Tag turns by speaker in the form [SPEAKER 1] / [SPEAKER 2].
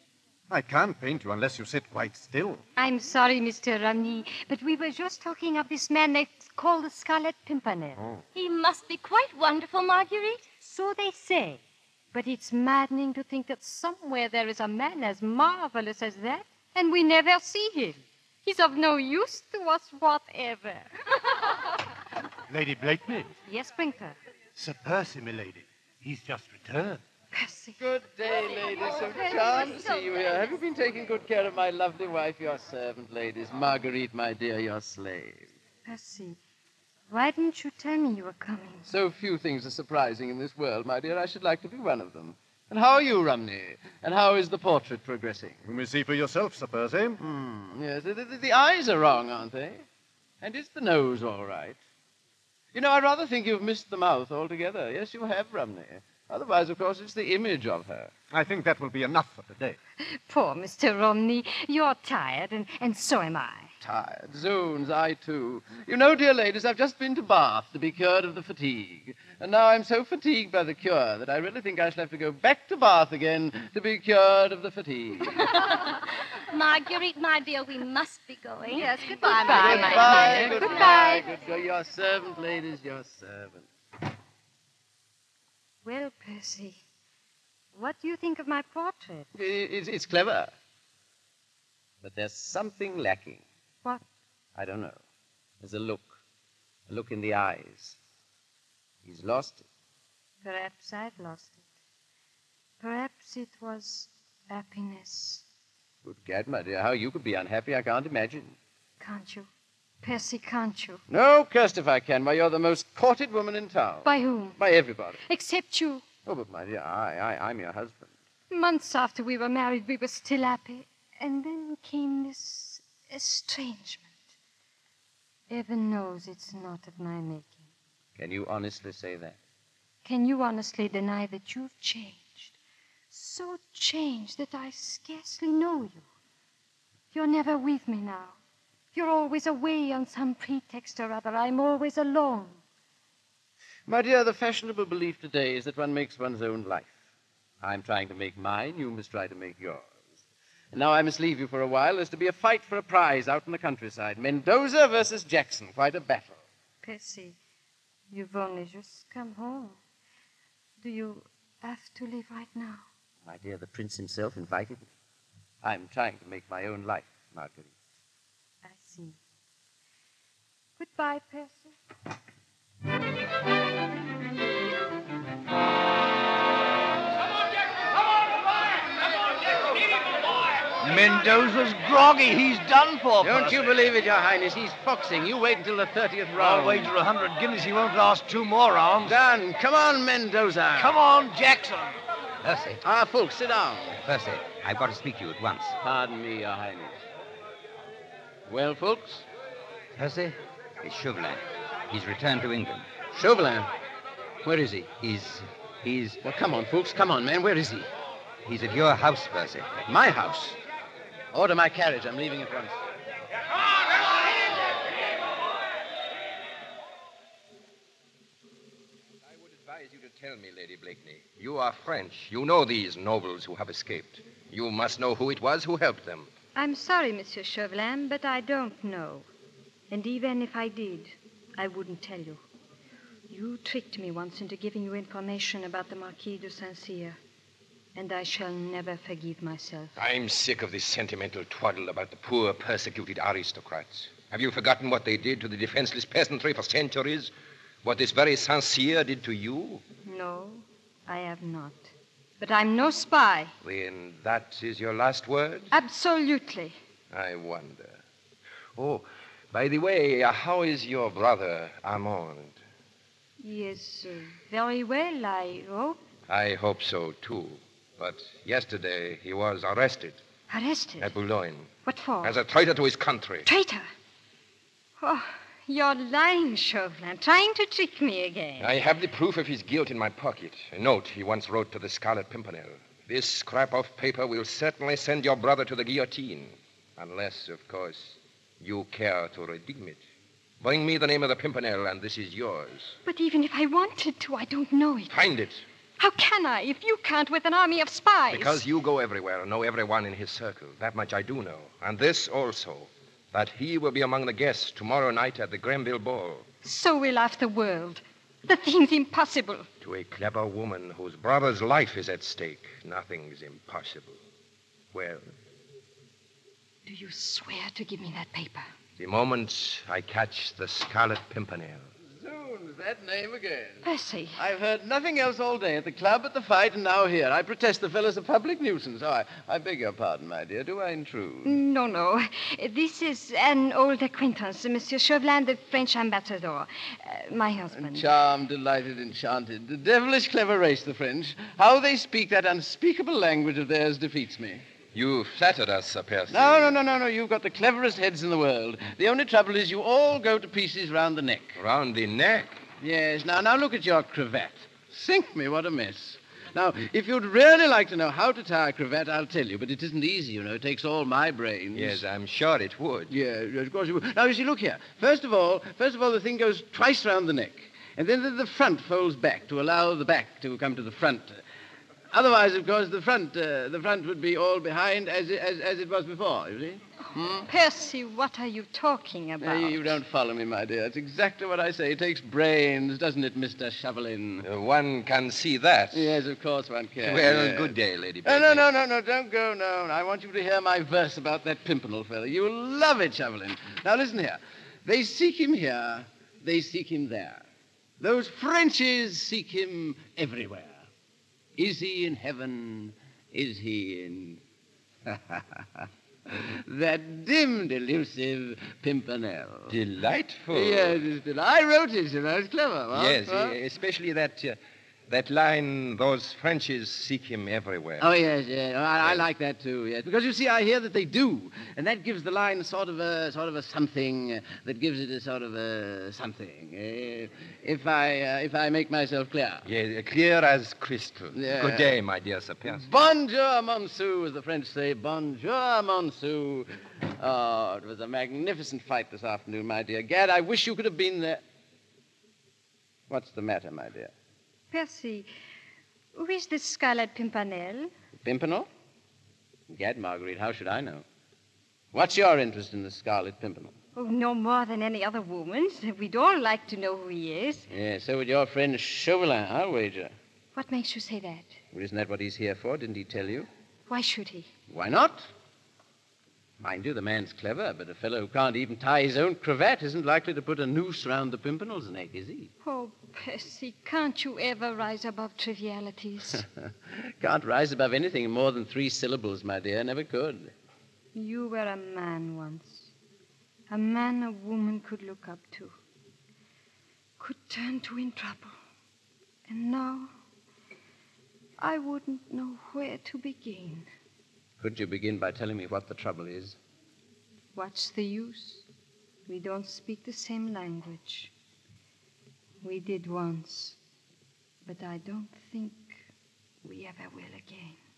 [SPEAKER 1] I can't paint you unless you sit quite still.
[SPEAKER 2] I'm sorry, Mr. Romney, but we were just talking of this man they call the Scarlet Pimpernel. Oh.
[SPEAKER 3] He must be quite wonderful, Marguerite.
[SPEAKER 2] So they say. But it's maddening to think that somewhere there is a man as marvelous as that, and we never see him. He's of no use to us whatever.
[SPEAKER 1] Lady Blakeney.
[SPEAKER 2] yes, Sprinkler.
[SPEAKER 1] Sir Percy, milady. He's just returned.
[SPEAKER 2] Percy.
[SPEAKER 4] Good day, ladies. So
[SPEAKER 3] Percy,
[SPEAKER 4] charmed to see you here. Have you been taking good care of my lovely wife, your servant, ladies? Marguerite, my dear, your slave.
[SPEAKER 2] Percy, why didn't you tell me you were coming?
[SPEAKER 4] So few things are surprising in this world, my dear. I should like to be one of them. And how are you, Romney? And how is the portrait progressing?
[SPEAKER 1] You may see for yourself, Sir Percy.
[SPEAKER 4] Hmm, yes, the, the, the eyes are wrong, aren't they? And is the nose all right? You know, I rather think you've missed the mouth altogether. Yes, you have, Romney. Otherwise, of course, it's the image of her.
[SPEAKER 1] I think that will be enough for today.
[SPEAKER 2] Poor Mr. Romney. You're tired, and, and so am I.
[SPEAKER 4] Tired. Zoons, I too. You know, dear ladies, I've just been to Bath to be cured of the fatigue. And now I'm so fatigued by the cure that I really think I shall have to go back to Bath again to be cured of the fatigue.
[SPEAKER 3] Marguerite, my dear, we must be going.
[SPEAKER 2] Yes, goodbye,
[SPEAKER 3] Goodbye,
[SPEAKER 2] my
[SPEAKER 4] Goodbye,
[SPEAKER 2] dear.
[SPEAKER 4] goodbye, goodbye. Your servant, ladies, your servant.
[SPEAKER 2] Well, Percy, what do you think of my portrait?
[SPEAKER 4] It's, it's clever. But there's something lacking.
[SPEAKER 2] What?
[SPEAKER 4] I don't know. There's a look. A look in the eyes. He's lost it.
[SPEAKER 2] Perhaps I've lost it. Perhaps it was happiness.
[SPEAKER 4] Good gad, my dear, how you could be unhappy, I can't imagine.
[SPEAKER 2] Can't you? Percy, can't you?
[SPEAKER 4] No, cursed if I can. Why, you're the most courted woman in town.
[SPEAKER 2] By whom?
[SPEAKER 4] By everybody.
[SPEAKER 2] Except you.
[SPEAKER 4] Oh, but my dear, I, I, I'm your husband.
[SPEAKER 2] Months after we were married, we were still happy. And then came this estrangement. Heaven knows it's not of my making.
[SPEAKER 4] Can you honestly say that?
[SPEAKER 2] Can you honestly deny that you've changed? So changed that I scarcely know you. You're never with me now. You're always away on some pretext or other. I'm always alone.
[SPEAKER 4] My dear, the fashionable belief today is that one makes one's own life. I'm trying to make mine, you must try to make yours. And now I must leave you for a while. There's to be a fight for a prize out in the countryside. Mendoza versus Jackson. Quite a battle.
[SPEAKER 2] Percy, you've only just come home. Do you have to leave right now?
[SPEAKER 4] My dear, the prince himself invited me. I'm trying to make my own life, Marguerite.
[SPEAKER 2] I see. Goodbye, Percy. Come on, Jackson! Come on, boy! Come on, Jackson!
[SPEAKER 5] Mendoza's groggy. He's done for.
[SPEAKER 4] Don't
[SPEAKER 5] Percy.
[SPEAKER 4] you believe it, Your Highness? He's foxing. You wait until the 30th round.
[SPEAKER 5] I'll wager a hundred guineas he won't last two more rounds.
[SPEAKER 4] Done. Come on, Mendoza.
[SPEAKER 5] Come on, Jackson.
[SPEAKER 6] Percy,
[SPEAKER 4] Ah, Ffoulkes, sit down.
[SPEAKER 6] Percy, I've got to speak to you at once.
[SPEAKER 4] Pardon me, Your Highness. Well, Ffoulkes?
[SPEAKER 6] Percy, it's Chauvelin. He's returned to England.
[SPEAKER 4] Chauvelin. Where is he?
[SPEAKER 6] He's. he's.
[SPEAKER 4] Well, come on, Ffoulkes. Come on, man. Where is he?
[SPEAKER 6] He's at your house, Percy.
[SPEAKER 4] At My house. Order my carriage. I'm leaving at once.
[SPEAKER 7] I would advise you to tell me, Lady Blakeney. You are French. You know these nobles who have escaped. You must know who it was who helped them.
[SPEAKER 2] I'm sorry, Monsieur Chauvelin, but I don't know. And even if I did, I wouldn't tell you. You tricked me once into giving you information about the Marquis de Saint Cyr, and I shall never forgive myself.
[SPEAKER 7] I'm sick of this sentimental twaddle about the poor, persecuted aristocrats. Have you forgotten what they did to the defenseless peasantry for centuries? What this very Saint Cyr did to you?
[SPEAKER 2] No, I have not. But I'm no spy.
[SPEAKER 7] Then that is your last word?
[SPEAKER 2] Absolutely.
[SPEAKER 7] I wonder. Oh, by the way, uh, how is your brother, Armand?
[SPEAKER 2] He is uh, very well, I hope.
[SPEAKER 7] I hope so, too. But yesterday he was arrested
[SPEAKER 2] Arrested?
[SPEAKER 7] at Boulogne
[SPEAKER 2] What for?
[SPEAKER 7] as a traitor to his country.
[SPEAKER 2] Traitor? Oh, you're lying, Chauvelin, trying to trick me again.
[SPEAKER 7] I have the proof of his guilt in my pocket. A note he once wrote to the Scarlet Pimpernel. This scrap of paper will certainly send your brother to the guillotine. Unless, of course, you care to redeem it. Bring me the name of the Pimpernel, and this is yours.
[SPEAKER 2] But even if I wanted to, I don't know it.
[SPEAKER 7] Find it,
[SPEAKER 2] How can I if you can't with an army of spies?
[SPEAKER 7] because you go everywhere and know everyone in his circle. That much I do know. And this also, that he will be among the guests tomorrow night at the Grenville Ball.
[SPEAKER 2] So will half the world. The thing's impossible.
[SPEAKER 7] To a clever woman whose brother's life is at stake, nothing's impossible. Well,
[SPEAKER 2] Do you swear to give me that paper?
[SPEAKER 7] the moment I catch the Scarlet Pimpernel.
[SPEAKER 4] Zoons, that name again.
[SPEAKER 2] Percy.
[SPEAKER 4] I've heard nothing else all day at the club, at the fight, and now here. I protest the fellow's a public nuisance. Oh, I, I beg your pardon, my dear. Do I intrude?
[SPEAKER 2] No, no. This is an old acquaintance, Monsieur Chauvelin, the French ambassador. Uh, my husband.
[SPEAKER 4] Charmed, delighted, enchanted. The devilish clever race, the French. How they speak that unspeakable language of theirs defeats me.
[SPEAKER 7] You flattered us, Sir Percy.
[SPEAKER 4] No, no, no, no, no. You've got the cleverest heads in the world. The only trouble is you all go to pieces round the neck.
[SPEAKER 7] Round the neck?
[SPEAKER 4] Yes. Now, now look at your cravat. Sink me, what a mess. Now, if you'd really like to know how to tie a cravat, I'll tell you. But it isn't easy, you know. It takes all my brains.
[SPEAKER 7] Yes, I'm sure it would.
[SPEAKER 4] Yeah, yes, of course it would. Now, you see, look here. First of all, first of all, the thing goes twice round the neck. And then the, the front folds back to allow the back to come to the front. Otherwise, of course, the front, uh, the front would be all behind as, it- as, as it was before, you see? Hmm?
[SPEAKER 2] Percy, what are you talking
[SPEAKER 4] Now,
[SPEAKER 2] about?
[SPEAKER 4] you, you don't follow me, my dear. It's exactly what I say. It takes brains, doesn't it, Mr. Chauvelin?
[SPEAKER 7] Uh, one can see that.
[SPEAKER 4] Yes, of course one can.
[SPEAKER 7] Well,
[SPEAKER 4] yes.
[SPEAKER 7] good day, Lady
[SPEAKER 4] No,
[SPEAKER 7] Blakeney.
[SPEAKER 4] no, no, no, no, don't go, no. I want you to hear my verse about that Pimpernel fellow. You'll love it, Chauvelin. Now, listen here. They seek him here, they seek him there. Those Frenchies seek him everywhere. Is he in heaven? Is he in. that dim, delusive Pimpernel.
[SPEAKER 7] Delightful.
[SPEAKER 4] Yes, I wrote it, you know. It's clever. huh?
[SPEAKER 7] Yes,
[SPEAKER 4] Huh?
[SPEAKER 7] especially that uh, that line, those Frenchies seek him everywhere.
[SPEAKER 4] Oh, yes, yes. I, I like that too, yes. Because you see, I hear that they do. And that gives the line sort of a sort of a something uh, that gives it a sort of a something. Uh, if I uh, if I make myself clear.
[SPEAKER 7] Yeah, clear as crystal.
[SPEAKER 4] Yeah.
[SPEAKER 7] Good day, my dear Sir Pierce.
[SPEAKER 4] Bonjour, Monsieur, as the French say. Bonjour, Monsieur. Oh, it was a magnificent fight this afternoon, my dear. Gad, I wish you could have been there. What's the matter, my dear?
[SPEAKER 2] Percy, who is this Scarlet Pimpernel?
[SPEAKER 4] Pimpernel? Gad, Marguerite, how should I know? What's your interest in the Scarlet Pimpernel?
[SPEAKER 2] Oh, no more than any other woman's. We'd all like to know who he is.
[SPEAKER 4] Yeah, so would your friend Chauvelin, I'll wager.
[SPEAKER 2] What makes you say that?
[SPEAKER 4] Well, isn't that what he's here for? Didn't he tell you?
[SPEAKER 2] Why should he?
[SPEAKER 4] Why not? Mind you, the man's clever, but a fellow who can't even tie his own cravat isn't likely to put a noose round the Pimpernel's neck, is he?
[SPEAKER 2] Oh, Percy, can't you ever rise above trivialities?
[SPEAKER 4] Can't rise above anything in more than three syllables, my dear. Never could.
[SPEAKER 2] you were a man once. A man a woman could look up to. Could turn to in trouble. And now, I wouldn't know where to begin.
[SPEAKER 4] Could you begin by telling me what the trouble is?
[SPEAKER 2] What's the use? We don't speak the same language. We did once, but I don't think we ever will again.